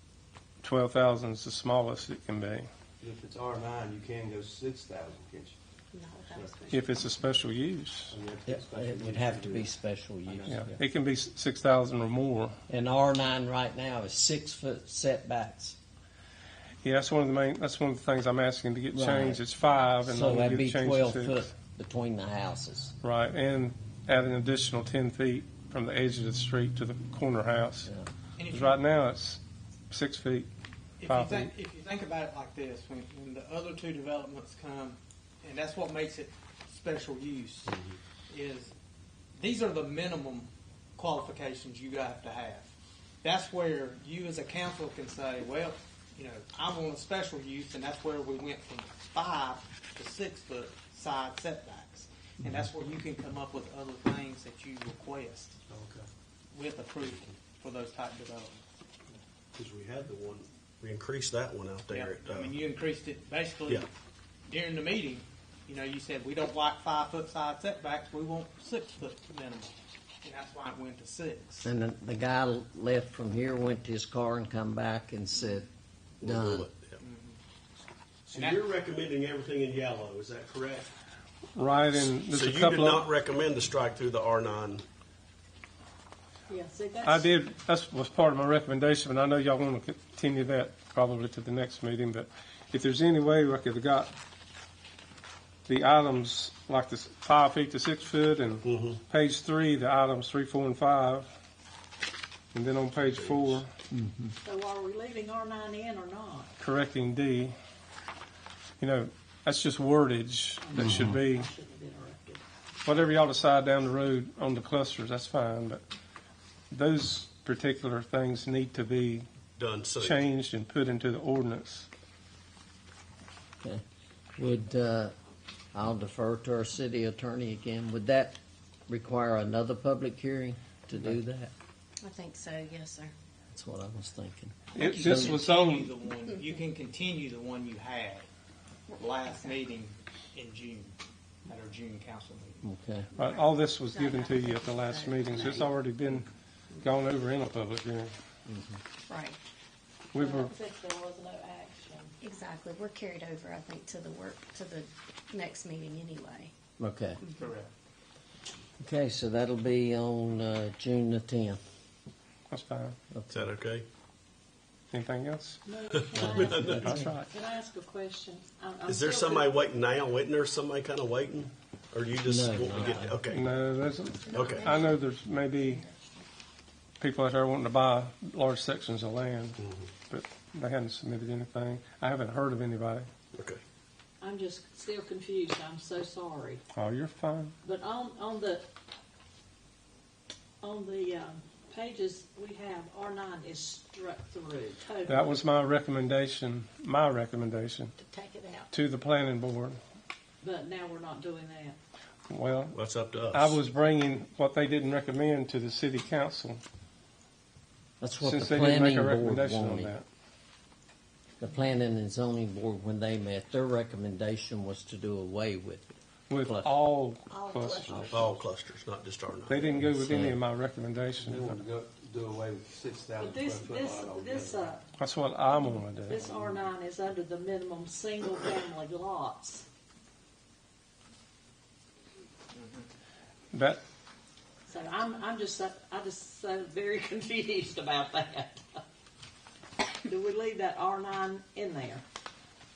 12,000 is the smallest it can be, If it's R nine, you can go six thousand, can't you? if it's a special use. I mean, if It it's special it use, would have you to do be it. special use. Yeah, yeah. it can be s- 6,000 or more. And R nine right now is six foot setbacks. Yeah, that's one of the main, that's one of the things I'm asking to get Right. changed, it's five, and So then that'd we be get changed twelve to foot six. between the houses. Right, and add an additional 10 feet from the edge of the street to the corner house. Yeah. And if 'Cause you- right now, it's six feet. If you Five think, if you think about it like this, when, when the other two developments come, and that's what makes it special use, is these are the minimum qualifications you have to have. That's where you as a council can say, well, you know, I want a special use, and that's where we went from five to six foot side setbacks. And that's where you can come up with other things that you request Okay. with approval for those type developments. Because we had the one, we increased that one out Yeah, there. at, I uh, mean, you increased it basically Yeah. during the meeting, you know, you said, we don't like five foot side setbacks, we want six foot minimum. And that's why it went to six. And the- the guy left from here, went to his car and come back and said, we'll do done. it, yeah. Mm-hmm. And So that- you're recommending everything in yellow, is that correct? Right, and there's So a you did couple not of, recommend to strike through the R nine? Yeah, see, that's. I did, that was part of my recommendation, but I know y'all want to continue that probably to the next meeting, but if there's any way we could have got the items like this five feet to six foot and page three, the items three, four, and five. And then on page four, So are we leaving R nine in or not? correcting D. You know, that's just wordage that should be, I shouldn't have interrupted. whatever y'all decide down the road on the clusters, that's fine, but those particular things need to be Done soon. changed and put into the ordinance. Okay. Would, uh, I'll defer to our city attorney again. Would that require another public hearing to do that? I think so, yes, sir. That's what I was thinking. It, You this can was continue on, the one- You can continue the one you had last meeting in June, at our June council meeting. Okay. right, all this was given to you at the last meeting, so it's already been gone over in a public hearing. Right, We were, Since there was no action. exactly. We're carried over, I think, to the work, to the next meeting anyway. Okay. Correct. Okay, so that'll be on, uh, June the tenth. that's fine. Is that okay? Anything else? No, Can I ask- That's right. can I ask a question? I'm- I'm Is there still- somebody waiting now? Isn't there somebody kind of waiting? Or you just No, want to get, no. okay, No, there's, okay. I know there's maybe people out there wanting to buy large sections of land, but they hadn't submitted anything. I haven't heard of anybody. Okay. I'm just still confused, I'm so sorry. Oh, you're fine. But on, on the, on the, um, pages we have, R nine is struck through totally. That was my recommendation, my recommendation To take it out. to the planning board. But now we're not doing that. Well, That's up to us. I was bringing what they didn't recommend to the city council That's what the since they didn't make planning a board recommendation on wanted. that. The planning and zoning board, when they met, their recommendation was to do away with it. With Cluster. all All clusters. All clusters, not just R nine. They didn't go with any of my They want to recommendations. go, do away with six thousand But this, square this, foot lot this, altogether. uh, That's what I'm gonna do. this R nine is under the minimum single family lots. That, So I'm, I'm just, so- I just so very confused about that. Do we leave that R nine in there?